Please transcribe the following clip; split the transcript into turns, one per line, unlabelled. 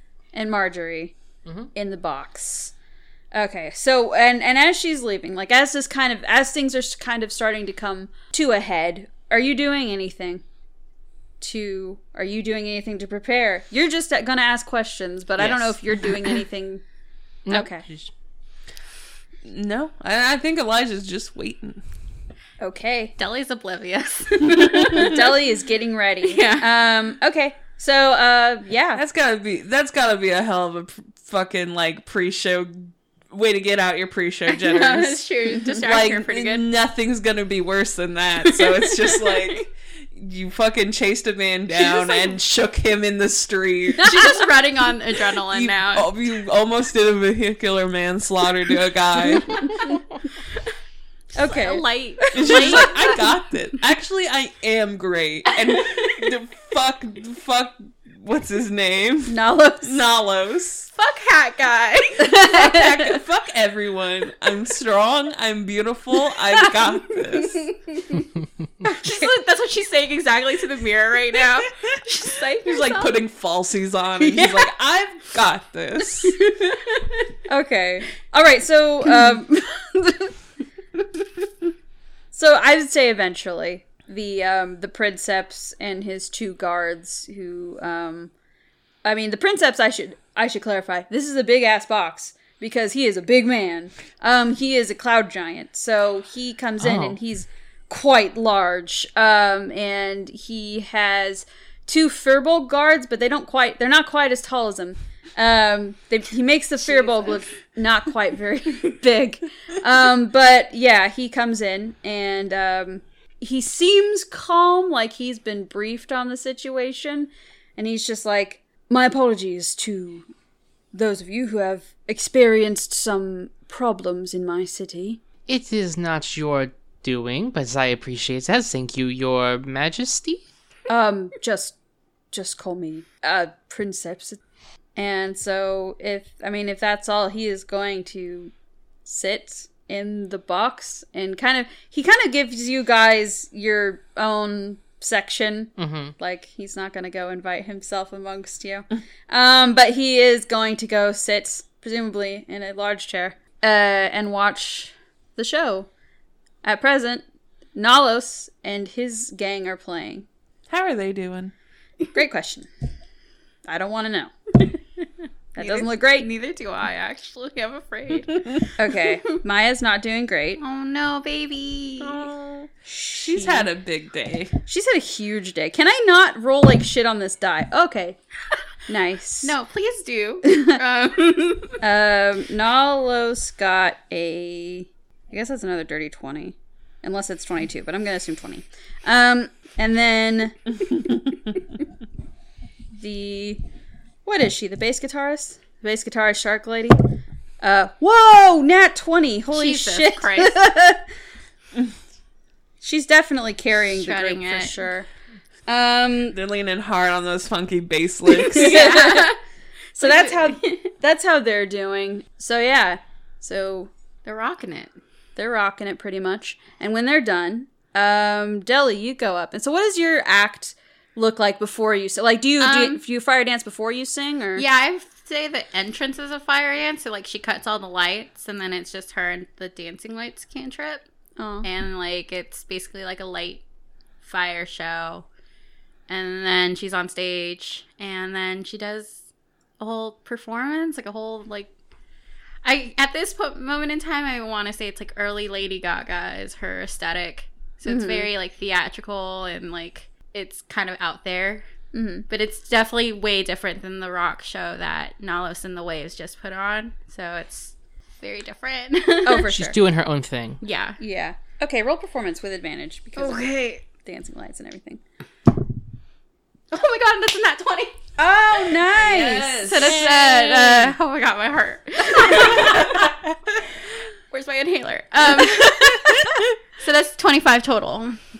and Marjorie
Mm-hmm.
in the box. Okay, so and and as she's leaving, like as this kind of as things are s- kind of starting to come to a head, are you doing anything? To are you doing anything to prepare? You're just uh, gonna ask questions, but I don't know
Yes.
if you're doing anything.
Nope,
Okay.
she's-
No, I, I think Elijah's just waiting.
Okay.
Deli's oblivious.
Deli is getting ready. Yeah. Um. Okay. So. Uh. Yeah.
That's gotta be that's gotta be a hell of a pr- fucking like pre-show way to get out your pre-show jitters.
true. Distracted
like
her pretty good.
nothing's gonna be worse than that. So it's just like you fucking chased a man down and shook him in the street.
She's just running on adrenaline
You,
now.
al- you almost did a vehicular manslaughter to a guy.
okay.
A light.
She's like, I got this. Actually, I am great. And the fuck, fuck, what's his name?
Nalos.
Nalos.
Fuck hat guy.
Heck, fuck everyone. I'm strong. I'm beautiful. I've got this.
She's like, that's what she's saying exactly to the mirror right now. She's like,
He's like putting falsies on, and he's like, I've got this.
Okay. All right. So. Um. so I would say eventually the um the princeps and his two guards who um I mean the princeps I should I should clarify this is a big ass box because he is a big man um he is a cloud giant so he comes in
Oh.
and he's quite large um and he has two firbolg guards but they don't quite they're not quite as tall as him um they, he makes the firbolg look not quite very big um but yeah he comes in and um he seems calm, like he's been briefed on the situation, and he's just like, My apologies to those of you who have experienced some problems in my city.
It is not your doing, but I appreciate that. Thank you, Your Majesty.
Um, just just call me uh Princeps. And so if I mean if that's all he is going to sit in the box and kind of he kind of gives you guys your own section
Mm-hmm.
like he's not going to go invite himself amongst you um but he is going to go sit presumably in a large chair uh and watch the show at present nalos and his gang are playing
How are they doing?
great question i don't want to know that doesn't look great
Neither do I, actually. I'm afraid.
okay maya's not doing great
oh no, baby.
Oh, she's had a big day.
she's had a huge day can i not roll like shit on this die okay nice
No, please do. Um,
Um, Nalos got a. I guess that's another dirty twenty, unless it's twenty-two. But I'm gonna assume twenty. Um, and then the what is she? The bass guitarist, the bass guitarist shark lady. Uh, whoa, nat twenty! Holy
Jesus
shit!
Christ.
She's definitely carrying
Shredding
the group
it.
for sure. Um,
They're leaning hard on those funky bass licks.
so that's how that's how they're doing. So yeah, so
They're rocking it.
they're rocking it pretty much. And when they're done, um, Deli, you go up. And so, what does your act look like before you? So, like, do you do,
Um,
you, do you fire dance before you sing, or
Yeah, I've say the entrance is a fire ant, so like she cuts all the lights, and then it's just her and the dancing lights cantrip,
Oh.
and like it's basically like a light fire show, and then she's on stage, and then she does a whole performance, like a whole like. I at this po- moment in time, I want to say it's like early Lady Gaga is her aesthetic, so it's
Mhm.
very like theatrical and like it's kind of out there
hmm
but it's definitely way different than the rock show that Nalos and the Waves just put on. So it's very different.
Oh, for
She's
sure.
doing her own thing.
yeah.
yeah. Okay, roll performance with advantage because of
Okay.
dancing lights and everything.
Oh my god, that's in that 20.
Oh, nice.
So that's that. Uh, oh my god, my heart. Where's my inhaler? Um, so that's 25 total.